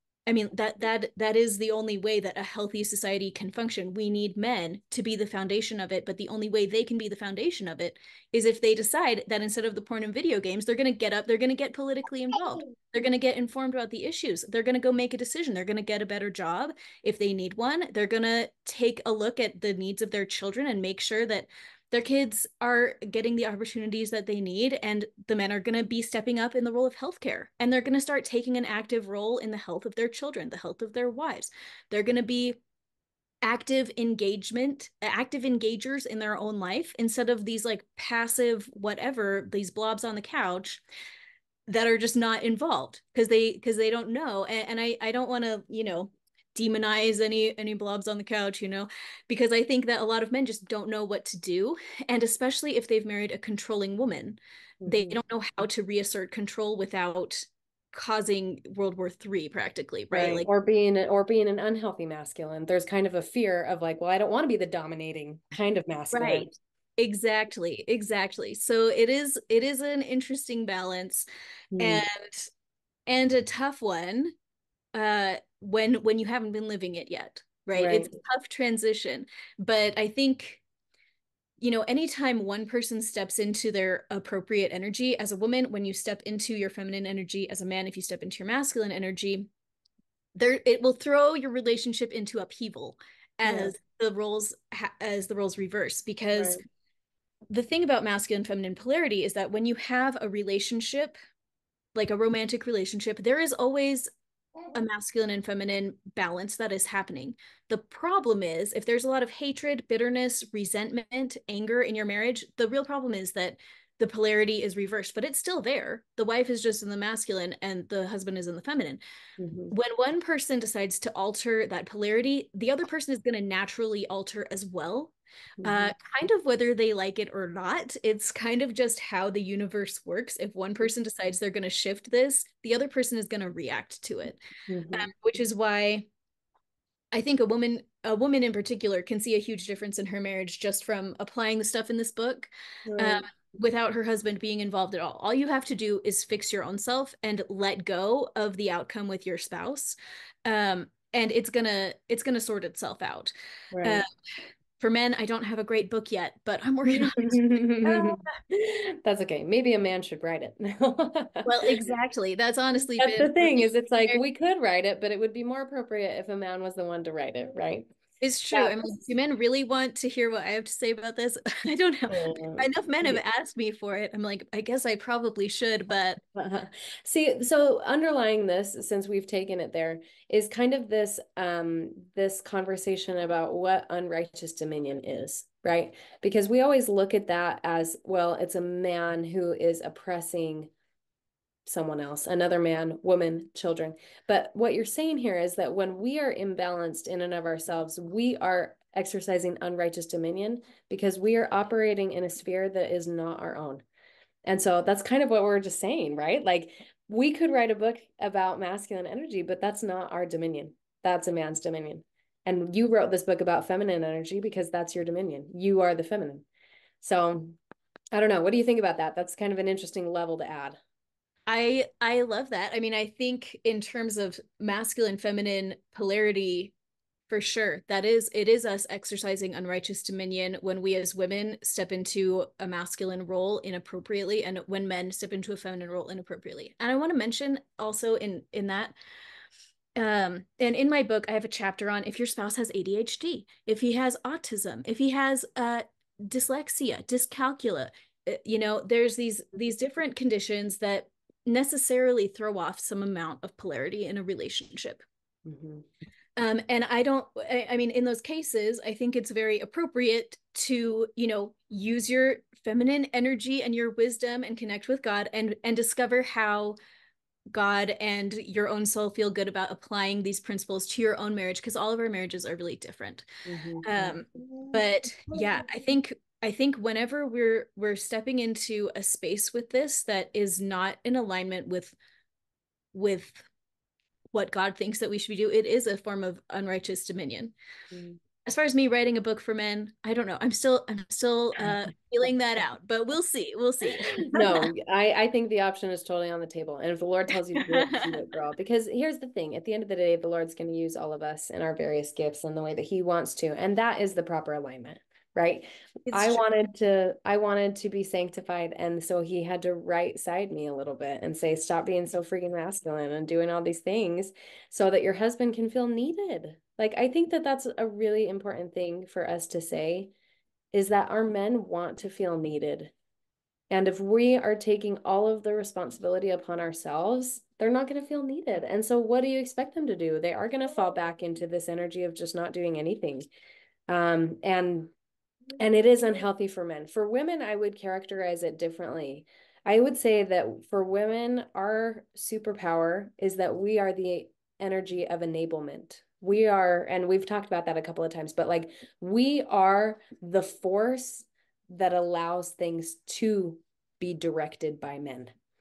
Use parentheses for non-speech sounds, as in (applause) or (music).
I mean that that that is the only way that a healthy society can function. We need men to be the foundation of it, but the only way they can be the foundation of it is if they decide that instead of the porn and video games, they're going to get up, they're going to get politically involved. They're going to get informed about the issues. They're going to go make a decision. They're going to get a better job if they need one. They're going to take a look at the needs of their children and make sure that their kids are getting the opportunities that they need and the men are going to be stepping up in the role of healthcare and they're going to start taking an active role in the health of their children the health of their wives. They're going to be active engagement active engagers in their own life instead of these like passive whatever these blobs on the couch that are just not involved because they because they don't know and, and i i don't want to you know demonize any any blobs on the couch you know because i think that a lot of men just don't know what to do and especially if they've married a controlling woman mm-hmm. they don't know how to reassert control without causing World War Three practically, right? right. Like or being or being an unhealthy masculine. There's kind of a fear of like, well, I don't want to be the dominating kind of masculine. right. Exactly, exactly. So it is it is an interesting balance Mm. and and a tough one uh when when you haven't been living it yet, right? It's a tough transition, but I think you know, anytime one person steps into their appropriate energy as a woman, when you step into your feminine energy as a man, if you step into your masculine energy, there it will throw your relationship into upheaval as the roles ha- as the roles reverse because Right. the thing about masculine feminine polarity is that when you have a relationship like a romantic relationship there is always a masculine and feminine balance that is happening. The problem is if there's a lot of hatred, bitterness, resentment, anger in your marriage, the real problem is that the polarity is reversed, but it's still there. The wife is just in the masculine and the husband is in the feminine. Mhm. When one person decides to alter that polarity, the other person is going to naturally alter as well. Uh, kind of whether they like it or not. It's kind of just how the universe works. If one person decides they're going to shift this, the other person is going to react to it Mhm. um, which is why I think a woman, a woman in particular, can see a huge difference in her marriage just from applying the stuff in this book Right. um, without her husband being involved at all. All you have to do is fix your own self and let go of the outcome with your spouse, um, and it's gonna it's gonna sort itself out. Right. uh, For men, I don't have a great book yet, but I'm working on it. (laughs) (laughs) That's okay. Maybe a man should write it. (laughs) Well, exactly. That's honestly That's the thing is it's like we could write it, but it would be more appropriate if a man was the one to write it, right? It's true. I mean, do men really want to hear what I have to say about this? (laughs) I don't know. Uh, Enough men have asked me for it. I'm like, I guess I probably should, but Uh-huh. See, so underlying this, since we've taken it there, is kind of this um this conversation about what unrighteous dominion is, right? Because we always look at that as, well, it's a man who is oppressing someone else, another man, woman, children. But what you're saying here is that when we are imbalanced in and of ourselves, we are exercising unrighteous dominion because we are operating in a sphere that is not our own. And so that's kind of what we're just saying, right? Like we could write a book about masculine energy, but that's not our dominion. That's a man's dominion. And you wrote this book about feminine energy because that's your dominion. You are the feminine. So I don't know. What do you think about that? That's kind of an interesting level to add. I I love that. I mean, I think in terms of masculine feminine polarity for sure that is it is us exercising unrighteous dominion when we as women step into a masculine role inappropriately and when men step into a feminine role inappropriately. And I want to mention also in in that um and in my book I have a chapter on if your spouse has ADHD, if he has autism, if he has uh dyslexia, dyscalculia, uh, you know, there's these these different conditions that necessarily throw off some amount of polarity in a relationship. Mhm. Um, and I don't, I, I mean, in those cases, I think it's very appropriate to, you know, use your feminine energy and your wisdom and connect with God and and discover how God and your own soul feel good about applying these principles to your own marriage because all of our marriages are really different. Mhm. Um, but yeah, I think I think whenever we're we're stepping into a space with this that is not in alignment with with what God thinks that we should be do, it is a form of unrighteous dominion. Mhm. As far as me writing a book for men, I don't know. I'm still I'm still uh (laughs) feeling that out, but we'll see. We'll see. no, (laughs) I, I think the option is totally on the table. And if the Lord tells you to do it, do it, girl. Because here's the thing at the end of the day, the Lord's going to use all of us in our various gifts in the way that He wants to. And that is the proper alignment, right? It's I true. wanted to I wanted to be sanctified and so he had to right side me a little bit and say stop being so freaking masculine and doing all these things so that your husband can feel needed. Like I think that that's a really important thing for us to say is that our men want to feel needed. And if we are taking all of the responsibility upon ourselves, they're not going to feel needed. And so what do you expect them to do? They are going to fall back into this energy of just not doing anything. Um and and it is unhealthy for men. For women, I would characterize it differently. I would say that for women, our superpower is that we are the energy of enablement. We are, and we've talked about that a couple of times, but like we are the force that allows things to be directed by men.